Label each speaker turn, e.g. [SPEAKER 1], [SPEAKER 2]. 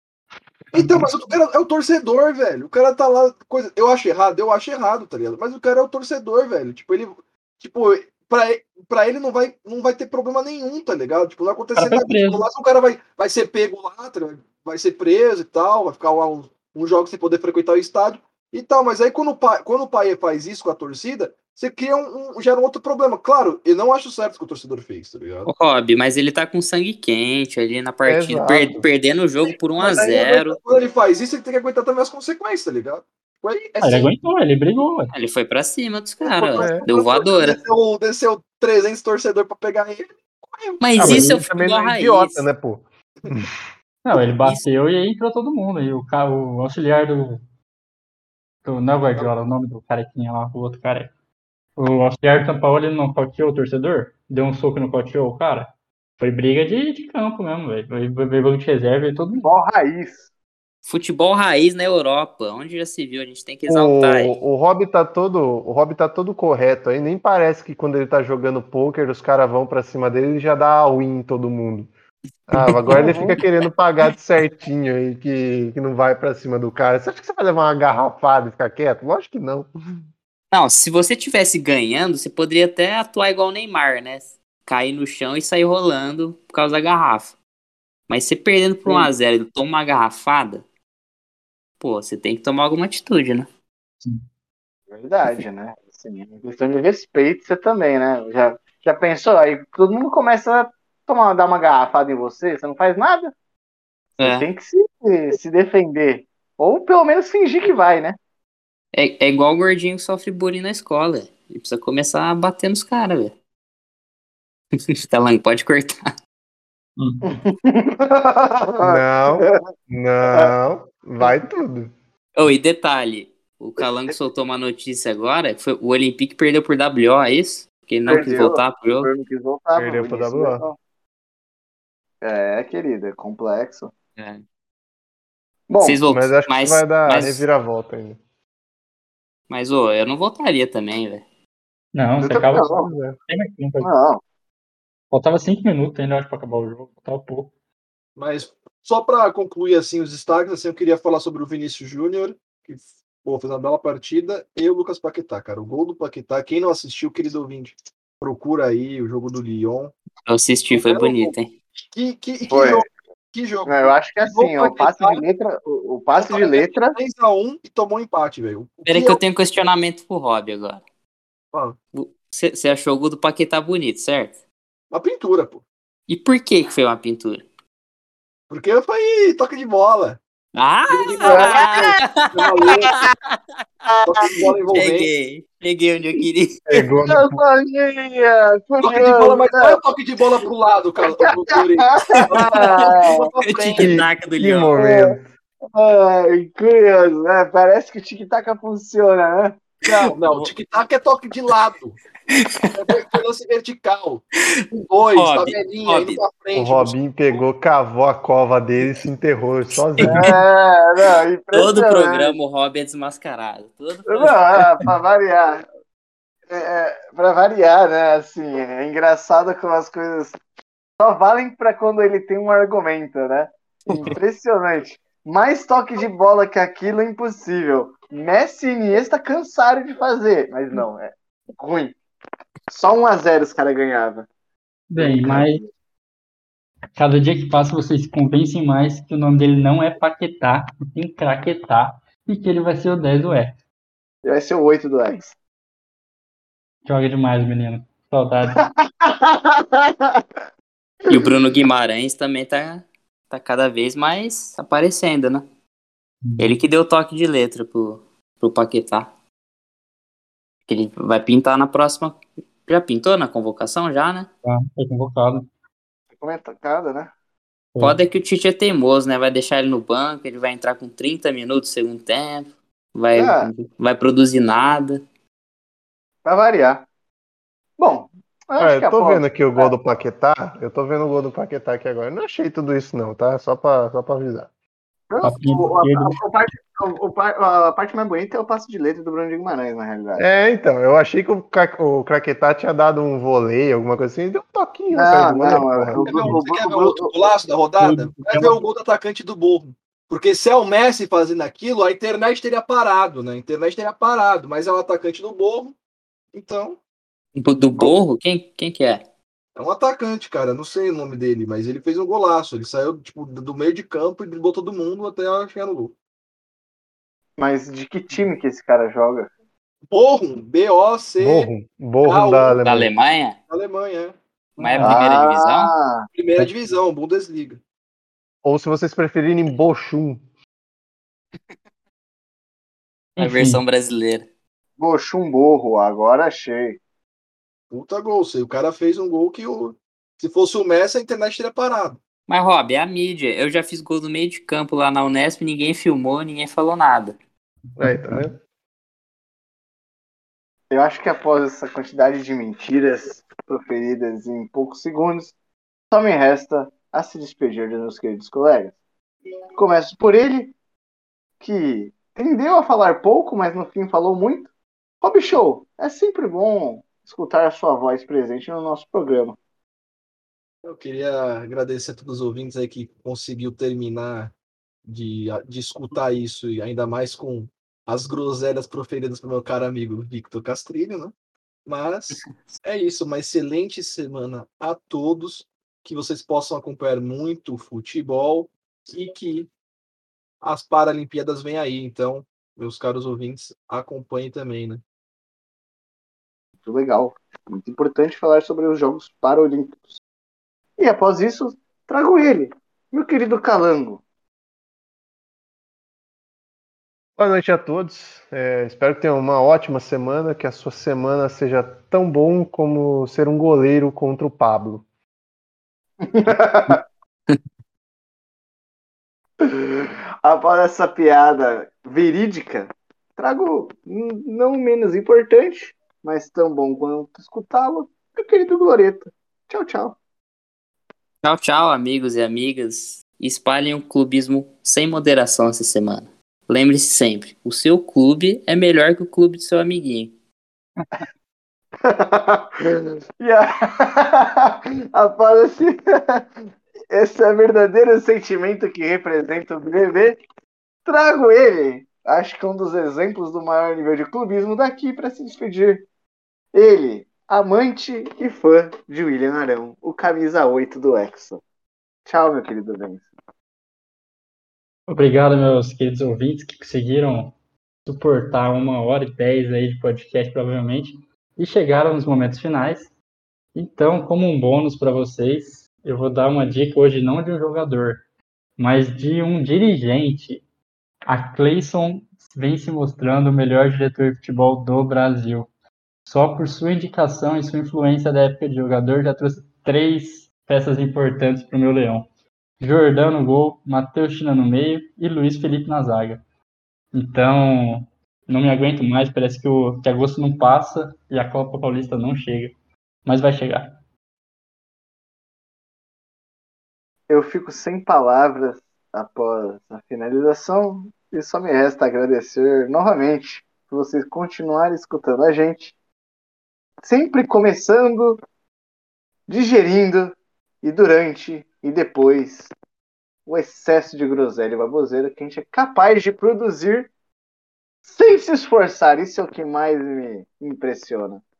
[SPEAKER 1] Então, mas o cara é o torcedor, velho. O cara tá lá, coisa. Eu acho errado, eu acho errado, tá ligado? Mas o cara é o torcedor, velho. Tipo, ele. Tipo, pra, pra ele não vai, não vai ter problema nenhum, tá ligado? Tipo, não vai acontecer
[SPEAKER 2] foi
[SPEAKER 1] nada. Tipo, lá se o cara vai, vai ser pego lá, tá vai ser preso e tal, vai ficar lá uns um jogos sem poder frequentar o estádio e tal. Mas aí quando o pai, quando o pai faz isso com a torcida, você cria um, um- gera um outro problema. Claro, eu não acho certo o que o torcedor fez, tá ligado?
[SPEAKER 3] Ô, Rob, mas ele tá com sangue quente ali na partida, per- perdendo o jogo por 1 a
[SPEAKER 1] Mas aí,
[SPEAKER 3] 0
[SPEAKER 1] Quando ele faz isso, ele tem que aguentar também as consequências, tá ligado? Aí, é
[SPEAKER 2] Ah, ele
[SPEAKER 1] assim,
[SPEAKER 2] aguentou, ele brigou. ué.
[SPEAKER 3] Ele foi pra cima dos caras,
[SPEAKER 4] É.
[SPEAKER 3] ó. deu voadora.
[SPEAKER 1] Desceu, desceu 300 torcedores pra pegar ele.
[SPEAKER 3] Mas
[SPEAKER 4] Ah, mas
[SPEAKER 3] isso é o
[SPEAKER 4] ele também é
[SPEAKER 3] raiz.
[SPEAKER 4] idiota, né, pô?
[SPEAKER 2] Não, ele bateu e aí entrou todo mundo. E o, o auxiliar do. Do não é o Guardiola, o nome do carequinha lá, o outro cara. O auxiliar São Paulo ele não coteou o torcedor? Deu um soco e não coteou o cara? Foi briga de, de campo mesmo, velho. Foi foi banco de reserva e todo mundo.
[SPEAKER 5] Bom raiz.
[SPEAKER 3] Futebol raiz na Europa, onde já se viu, a gente tem que exaltar.
[SPEAKER 4] O, o Rob tá todo, o Rob tá todo correto aí, nem parece que quando ele tá jogando poker, os caras vão pra cima dele e já dá a win em todo mundo. Ah, agora ele fica querendo pagar de certinho aí, que, que não vai pra cima do cara. Você acha que você vai levar uma garrafada e ficar quieto? Lógico que não.
[SPEAKER 3] Não, se você tivesse ganhando, você poderia até atuar igual o Neymar, né? Cair no chão e sair rolando por causa da garrafa. Mas você perdendo por 1x0 e toma uma garrafada, pô, você tem que tomar alguma atitude, né?
[SPEAKER 5] Verdade, né? Assim, é uma questão de respeito você também, né? Já, já pensou? Aí todo mundo começa a tomar, dar uma garrafada em você, você não faz nada? Você
[SPEAKER 3] É.
[SPEAKER 5] tem que se, se defender. Ou pelo menos fingir que vai, né?
[SPEAKER 3] É, é igual o gordinho que sofre bullying na escola. Ele precisa começar a bater nos caras, velho. Talang, pode cortar.
[SPEAKER 4] Não, não, vai tudo.
[SPEAKER 3] Oh, e detalhe, o Calango soltou uma notícia agora, que foi, o Olympique perdeu por WO, é isso? Que ele não quis
[SPEAKER 5] Perdeu.
[SPEAKER 3] voltar pro jogo.
[SPEAKER 5] Eu não quis voltar.
[SPEAKER 4] Perdeu
[SPEAKER 5] início,
[SPEAKER 4] WO.
[SPEAKER 5] É, querido, é complexo.
[SPEAKER 3] É.
[SPEAKER 5] Bom,
[SPEAKER 3] Vocês voltam,
[SPEAKER 4] Mas acho
[SPEAKER 3] mas,
[SPEAKER 4] que vai dar
[SPEAKER 3] mas,
[SPEAKER 4] reviravolta ainda.
[SPEAKER 3] mas, ô, eu não voltaria também, velho.
[SPEAKER 2] Não, você acaba.
[SPEAKER 5] não.
[SPEAKER 4] É.
[SPEAKER 5] Não,
[SPEAKER 2] Faltava 5 minutos ainda, acho, pra acabar o jogo. Faltava pouco.
[SPEAKER 1] Mas só para concluir assim os destaques, assim, eu queria falar sobre o Vinícius Júnior, que pô, fez uma bela partida, e o Lucas Paquetá, cara. O gol do Paquetá, quem não assistiu, querido ouvinte, procura aí o jogo do Lyon.
[SPEAKER 3] Eu assisti, foi bonito, hein?
[SPEAKER 1] Que, que, que
[SPEAKER 5] Foi.
[SPEAKER 1] jogo? Que jogo?
[SPEAKER 5] não, eu acho que é assim, ó, o passe de letra, o, o passe de letra
[SPEAKER 1] 3x1 e tomou um empate, velho.
[SPEAKER 3] Peraí
[SPEAKER 1] que é
[SPEAKER 3] eu tenho um questionamento pro Rob agora.
[SPEAKER 1] Fala.
[SPEAKER 3] Você achou o gol do Paquetá bonito, certo?
[SPEAKER 1] uma pintura, pô.
[SPEAKER 3] E por que que foi uma pintura?
[SPEAKER 1] Porque foi toque de bola.
[SPEAKER 3] Ah! Cheguei, cheguei onde eu queria.
[SPEAKER 4] Pegou no
[SPEAKER 5] Eu sabia,
[SPEAKER 1] Toque de bola, mas não é toque de bola pro lado, cara. pro
[SPEAKER 3] O
[SPEAKER 1] frente.
[SPEAKER 3] tic-tac do
[SPEAKER 4] que
[SPEAKER 3] Leão.
[SPEAKER 4] momento.
[SPEAKER 5] Ai, curioso, né? Parece que o tic-tac funciona, né?
[SPEAKER 1] Não, não, o tic-tac é toque de lado. É lance vertical. Um, dois,
[SPEAKER 3] Rob,
[SPEAKER 1] tabelinha,
[SPEAKER 3] Rob.
[SPEAKER 1] indo pra
[SPEAKER 4] O
[SPEAKER 1] frente.
[SPEAKER 4] Robinho pegou, cavou a cova dele e se enterrou sozinho.
[SPEAKER 5] É, não, impressionante.
[SPEAKER 3] Todo programa o Rob é desmascarado. Todo
[SPEAKER 5] Não, é, pra variar. É, é, pra variar, né? Assim, é engraçado como as coisas só valem pra quando ele tem um argumento, né? Impressionante. Mais toque de bola que aquilo é impossível. Messi e Iniesta cansaram de fazer, mas não, é ruim. Só 1 a 0 os caras ganhavam.
[SPEAKER 2] Bem, mas cada dia que passa vocês se convencem mais que o nome dele não é Paquetá, tem Craquetá, e que ele vai ser o 10 do X.
[SPEAKER 5] Vai ser o 8 do X.
[SPEAKER 2] Joga demais, menino. Saudade.
[SPEAKER 3] E o Bruno Guimarães também tá, tá cada vez mais aparecendo, né? Ele que deu o toque de letra pro, pro Paquetá. Que ele vai pintar na próxima. Já pintou na convocação já, né?
[SPEAKER 2] Tá, foi convocado.
[SPEAKER 5] Comentada, né?
[SPEAKER 3] Foda é que o Tite é teimoso, né? Vai deixar ele no banco, ele vai entrar com 30 minutos segundo tempo, vai,
[SPEAKER 5] É.
[SPEAKER 3] vai produzir nada.
[SPEAKER 5] Pra variar. Bom, eu
[SPEAKER 4] Ah, eu
[SPEAKER 5] que
[SPEAKER 4] tô vendo aqui o gol do Paquetá. Eu tô vendo o gol do Paquetá aqui agora. Eu não achei tudo isso, não, tá? Só pra, só pra avisar.
[SPEAKER 5] O- a, a- a parte, o- a parte mais bonita é o passe de letra do Bruno de Guimarães, na realidade.
[SPEAKER 4] É, então, eu achei que o, o Craquetá tinha dado um voleio, alguma coisa assim, e deu um toquinho.
[SPEAKER 5] Não, não,
[SPEAKER 4] goleiro,
[SPEAKER 5] é-
[SPEAKER 1] você quer ver
[SPEAKER 5] o-
[SPEAKER 1] o outro golaço da rodada?
[SPEAKER 2] o-
[SPEAKER 1] Vai ver o gol do atacante do Borro. Porque se é o Messi fazendo aquilo, a internet teria parado, né? A internet teria parado, mas é o atacante do Borro, então
[SPEAKER 3] Do Borro? Quem, quem que é?
[SPEAKER 1] É um atacante, cara. Não sei o nome dele, mas ele fez um golaço. Ele saiu tipo, do meio de campo e driblou todo mundo até chegar no gol.
[SPEAKER 5] Mas de que time que esse cara joga?
[SPEAKER 1] Borro, B-O-C,
[SPEAKER 4] Borro, borro
[SPEAKER 1] Ah, o-
[SPEAKER 4] da
[SPEAKER 3] Da
[SPEAKER 4] Alemanha.
[SPEAKER 3] Alemanha?
[SPEAKER 1] Alemanha, é.
[SPEAKER 3] Mas é a primeira divisão?
[SPEAKER 5] Ah,
[SPEAKER 1] Primeira divisão, Bundesliga.
[SPEAKER 4] Ou se vocês preferirem, Bochum.
[SPEAKER 3] A versão brasileira.
[SPEAKER 5] Bochumborro, agora achei.
[SPEAKER 1] Puta gol. se O cara fez um gol que o... se fosse o Messi, a internet teria parado.
[SPEAKER 3] Mas, Rob, é a mídia. Eu já fiz gol no meio de campo lá na Unesp, ninguém filmou, ninguém falou nada.
[SPEAKER 4] Aí, tá vendo?
[SPEAKER 5] Eu acho que após essa quantidade de mentiras proferidas em poucos segundos, só me resta a se despedir dos meus queridos colegas. Começo por ele, que tendeu a falar pouco, mas no fim falou muito. Rob Show, é sempre bom escutar a sua voz presente no nosso programa.
[SPEAKER 1] Eu queria agradecer a todos os ouvintes aí que conseguiu terminar de, de escutar isso, e ainda mais com as groselhas proferidas pelo meu caro amigo Victor Castrilho, né? Mas é isso, uma excelente semana a todos, que vocês possam acompanhar muito futebol e que as Paralimpíadas vêm aí, então, meus caros ouvintes, acompanhem também, né?
[SPEAKER 5] Muito legal. Muito importante falar sobre os Jogos Paralímpicos. E após isso, trago ele, meu querido Calango.
[SPEAKER 4] Boa noite a todos. É, espero que tenham uma ótima semana, que a sua semana seja tão bom como ser um goleiro contra o Pablo.
[SPEAKER 5] Após essa piada verídica, trago não menos importante, mas tão bom quanto escutá-lo, meu querido Gloreta. Tchau, tchau.
[SPEAKER 3] Tchau, tchau, amigos e amigas. Espalhem o clubismo sem moderação essa semana. Lembre-se sempre, o seu clube é melhor que o clube do seu amiguinho.
[SPEAKER 5] e a... após esse... esse é verdadeiro sentimento que representa o BBB, trago ele, acho que um dos exemplos do maior nível de clubismo daqui para se despedir. Ele, amante e fã de William Arão, o camisa 8 do Hexa. Tchau, meu querido Dennis.
[SPEAKER 2] Obrigado, meus queridos ouvintes que conseguiram suportar uma hora e dez aí de podcast, provavelmente, e chegaram nos momentos finais. Então, como um bônus para vocês, eu vou dar uma dica hoje não de um jogador, mas de um dirigente. A Clayson vem se mostrando o melhor diretor de futebol do Brasil. Só por sua indicação e sua influência da época de jogador, já trouxe três peças importantes para o meu leão. Jordão no gol, Matheus China no meio e Luiz Felipe na zaga. Então, não me aguento mais, parece que, o, que agosto não passa e a Copa Paulista não chega. Mas vai chegar.
[SPEAKER 5] Eu fico sem palavras após a finalização e só me resta agradecer novamente por vocês continuarem escutando a gente. Sempre começando, digerindo e durante e depois o excesso de groselha e baboseira que a gente é capaz de produzir sem se esforçar. Isso é o que mais me impressiona.